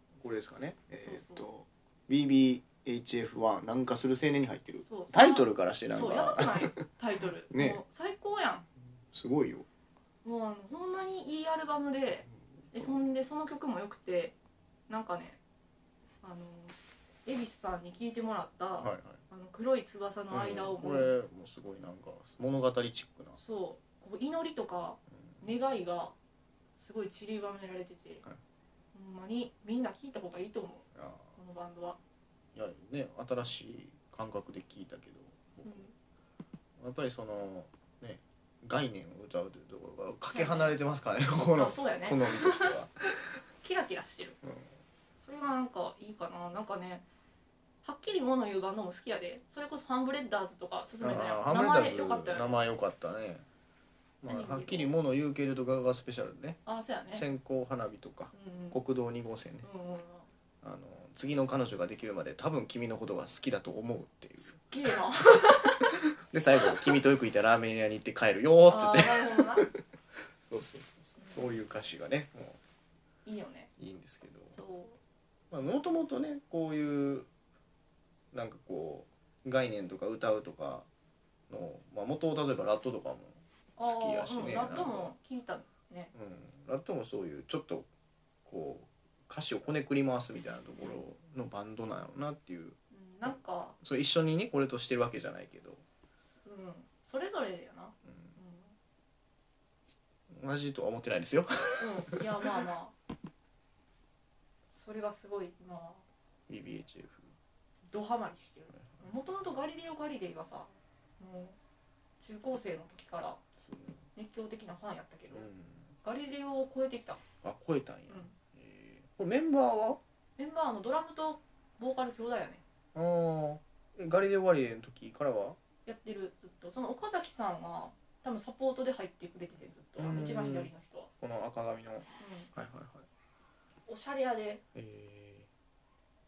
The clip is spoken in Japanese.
これですかねえーっそうと BBHF1 南下する青年に入ってるそうタイトルからしてなんそうやばくかないタイトル、 ねもう最高やすごいよんもうあのほんまにいいアルバムででそんでその曲も良くてなんかねあの恵比寿さんに聞いてもらった、はいはいあの黒い翼の間をうんもこう、れもうすごいなんか物語チックなそうこう祈りとか願いがすごい散りばめられてて、はいほんまにみんな聞いた方がいいと思ういやこのバンドは、いやね新しい感覚で聞いたけどうん、やっぱりそのね概念を歌うというところがかけ離れてますからねこのあそうやね好みとしては。キラキラしてるうんそれがなんかいいかななんかねはっきり物言うバンドも好きやでそれこそハンブレッダーズとか勧めたあよーハムレ名前タよかっズた名よね前良かったね。ま何あはっきりもの言うけれどガガスペシャルねあそうやね線香花火とかうんうん国道2号線ねうんうんあの次の彼女ができるまで多分君のことが好きだと思うっていうすっげえな で最後君とよくいたラーメン屋に行って帰るよーっつっあてーなるほどなそうそうそうそうそういう歌詞がねもいいよねういいんですけどそうまあ、もともとねこういうなんかこう概念とか歌うとかの、まあ、元を例えばラットとかも、あー 好きやしねうん、ラットも聞いたねうん、ラットもそういうちょっとこう歌詞をこねくり回すみたいなところのバンドなのなっていううんなんか、それ一緒にねこれとしてるわけじゃないけど、うん、それぞれだよなうん、同じとは思ってないですよ うん、うん、いやまあまあそれがすごい今 BBHF ドハマりしてるもともと「ガリレオ・ガリレイ」はさもう中高生の時から熱狂的なファンやったけど、うんガリレオを超えてきた、あ超えたんや、うんえーこれメンバーはメンバーのドラムとボーカル兄弟やねあーえガリレオ・ガリレイの時からはやってるずっとその岡崎さんは多分サポートで入ってくれててずっとあうのん一番左の人は、この赤髪のはいはいうんはいおしゃれやでえ